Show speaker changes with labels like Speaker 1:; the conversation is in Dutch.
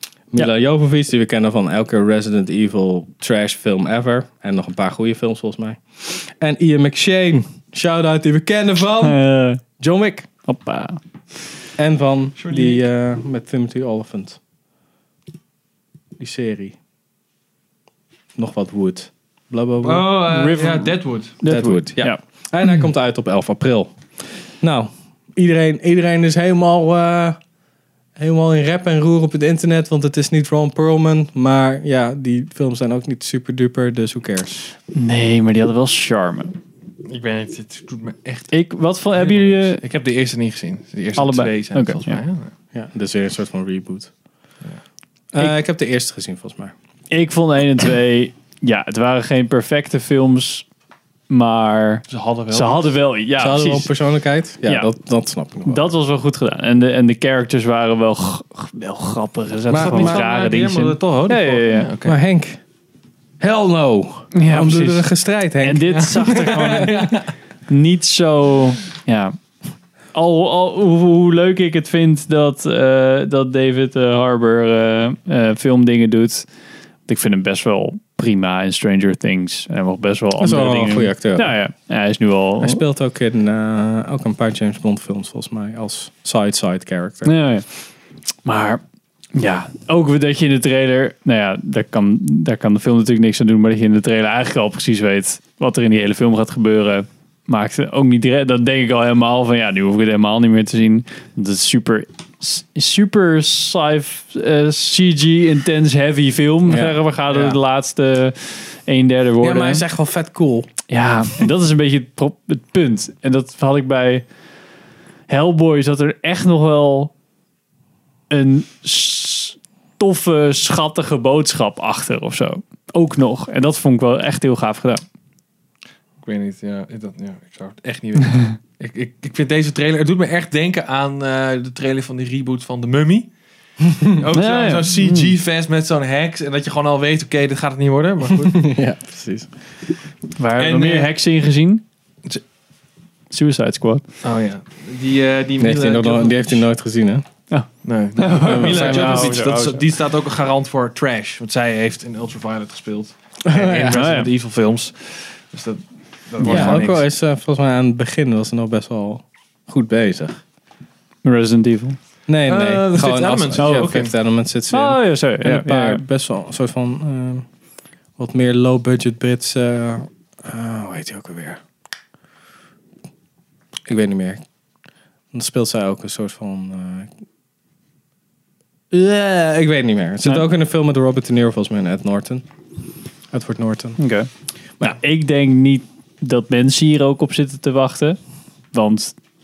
Speaker 1: Mila Jovovich, die we kennen van elke Resident Evil trash film ever. En nog een paar goede films volgens mij. En Ian McShane, shout-out die we kennen van
Speaker 2: Eh,
Speaker 1: John Wick.
Speaker 2: hoppa.
Speaker 1: En van
Speaker 3: Johnny
Speaker 1: die eh, met Timothy Oliphant. Die serie. Nog wat Wood. Blablabla.
Speaker 3: Oh, eh,
Speaker 2: River-
Speaker 3: ja, Deadwood.
Speaker 1: Deadwood, ja. En hij komt uit op 11 april. Nou, iedereen, iedereen is helemaal, eh, helemaal in rep en roer op het internet. Want het is niet Ron Perlman. Maar ja, die films zijn ook niet super duper. Dus who cares?
Speaker 2: Nee, maar die hadden wel charme.
Speaker 3: Ik weet niet, het doet me echt...
Speaker 2: Ik, wat voor, hebben jullie... eh,
Speaker 3: Ik heb de eerste niet gezien. De eerste
Speaker 2: Allebei.
Speaker 3: twee zijn het
Speaker 2: Oké,
Speaker 3: volgens mij.
Speaker 1: Ja, dus weer een soort van reboot. Eh, ik, heb de eerste gezien volgens mij.
Speaker 2: ik vond 1 en 2... Ja, het waren geen perfecte films. Maar
Speaker 3: Ze hadden wel.
Speaker 2: ze hadden wel... Ja,
Speaker 1: Ze hadden wel een
Speaker 2: precies.
Speaker 1: persoonlijkheid. Ja,
Speaker 2: Ja.
Speaker 1: Dat, dat snap ik nog wel.
Speaker 2: Dat was wel goed gedaan. En de, en de characters waren wel, g- g- wel grappig. Er zaten
Speaker 1: Maar-
Speaker 2: gewoon
Speaker 1: maar-
Speaker 2: rare dingen
Speaker 3: dingen.
Speaker 2: in.
Speaker 3: toch hoor.
Speaker 2: Ja, ja, ja.
Speaker 3: Ja, oké.
Speaker 1: Maar Henk, hell no.
Speaker 2: Ja,
Speaker 1: Waarom doen we
Speaker 2: precies.
Speaker 1: er een gestrijd, Henk?
Speaker 2: En dit zag er gewoon niet zo. Ja. Al, al hoe, hoe leuk ik het vind dat, eh, dat David eh, Harbour eh, eh, filmdingen doet. Ik vind hem best wel prima in Stranger Things. En hij mag best wel
Speaker 1: is wel
Speaker 2: andere
Speaker 1: een
Speaker 2: dingen
Speaker 1: goede
Speaker 2: doen.
Speaker 1: acteur.
Speaker 2: Nou ja, ja, hij is nu al.
Speaker 1: Hij speelt ook in eh, ook een paar James Bond films, volgens mij, als side-side character.
Speaker 2: Ja, ja. Maar ja, ook weer dat je in de trailer. Nou ja, daar kan, daar kan de film natuurlijk niks aan doen. Maar dat je in de trailer eigenlijk al precies weet wat er in die hele film gaat gebeuren. Maakt het ook niet direct. Dan denk ik al helemaal van ja, nu hoef ik het helemaal niet meer te zien. Dat is super, s- super sci eh, CG intense heavy film.
Speaker 1: Ja.
Speaker 2: Zeggen we gaan
Speaker 1: Ja.
Speaker 2: de laatste een derde worden.
Speaker 1: Ja, maar hij is echt wel vet cool.
Speaker 2: Ja, en dat is een beetje het, pro- het punt. En dat had ik bij Hellboy, dat er echt nog wel een s- toffe, schattige boodschap achter of zo. Ook nog. En dat vond ik wel echt heel gaaf gedaan.
Speaker 3: Ik weet niet. Ja, ik- dat, ja, ik zou het echt niet weten. ik, ik, ik vind deze trailer. Het doet me echt denken aan eh, de trailer van die reboot van The Mummy. Ook zo'n
Speaker 2: Ja, ja.
Speaker 3: zo'n CG-fest met zo'n heks. En dat je gewoon al weet, oké, dit gaat het niet worden. Maar goed. Oh,
Speaker 1: ja, precies.
Speaker 2: Waar hebben
Speaker 3: En,
Speaker 2: we meer
Speaker 3: eh,
Speaker 2: heksen in gezien?
Speaker 3: ze-
Speaker 2: Suicide Squad.
Speaker 3: Oh ja. Die, eh die
Speaker 1: Die heeft, hij
Speaker 3: Mila
Speaker 1: nog-
Speaker 3: Jovovich-
Speaker 1: die heeft hij nooit gezien, hè?
Speaker 3: Nee. Mila
Speaker 2: Oh,
Speaker 3: Jovovich,
Speaker 2: zo,
Speaker 3: dat is-
Speaker 2: oh, zo.
Speaker 3: die staat ook een garant voor trash. Want zij heeft in Ultraviolet gespeeld. En in
Speaker 2: Oh, ja.
Speaker 3: Resident Evil films. Dus dat, dat
Speaker 1: Ja,
Speaker 3: wordt gewoon
Speaker 1: ook
Speaker 3: niks.
Speaker 1: wel is eh, volgens mij aan het begin was hij nog best wel goed bezig.
Speaker 2: Resident Evil.
Speaker 1: Nee,
Speaker 3: Eh,
Speaker 1: nee.
Speaker 3: de
Speaker 1: gewoon
Speaker 3: Fifth
Speaker 1: als-
Speaker 3: Element.
Speaker 1: Ja,
Speaker 2: Oh,
Speaker 1: de
Speaker 2: oké.
Speaker 1: Fifth Element zit ze in.
Speaker 2: Oh ja, zo. Ja,
Speaker 1: En een paar
Speaker 2: ja.
Speaker 1: best wel een soort van eh, wat meer low-budget Brits. eh, eh, hoe heet hij ook alweer? Ik weet niet meer. Dan speelt zij ook een soort van. eh, eh, ik weet niet meer. Het zit
Speaker 2: Nee.
Speaker 1: ook in een film met Robert De Niro volgens mij en Ed Norton. Edward Norton.
Speaker 2: Oké. Nou, ik denk niet dat mensen hier ook op zitten te wachten. Want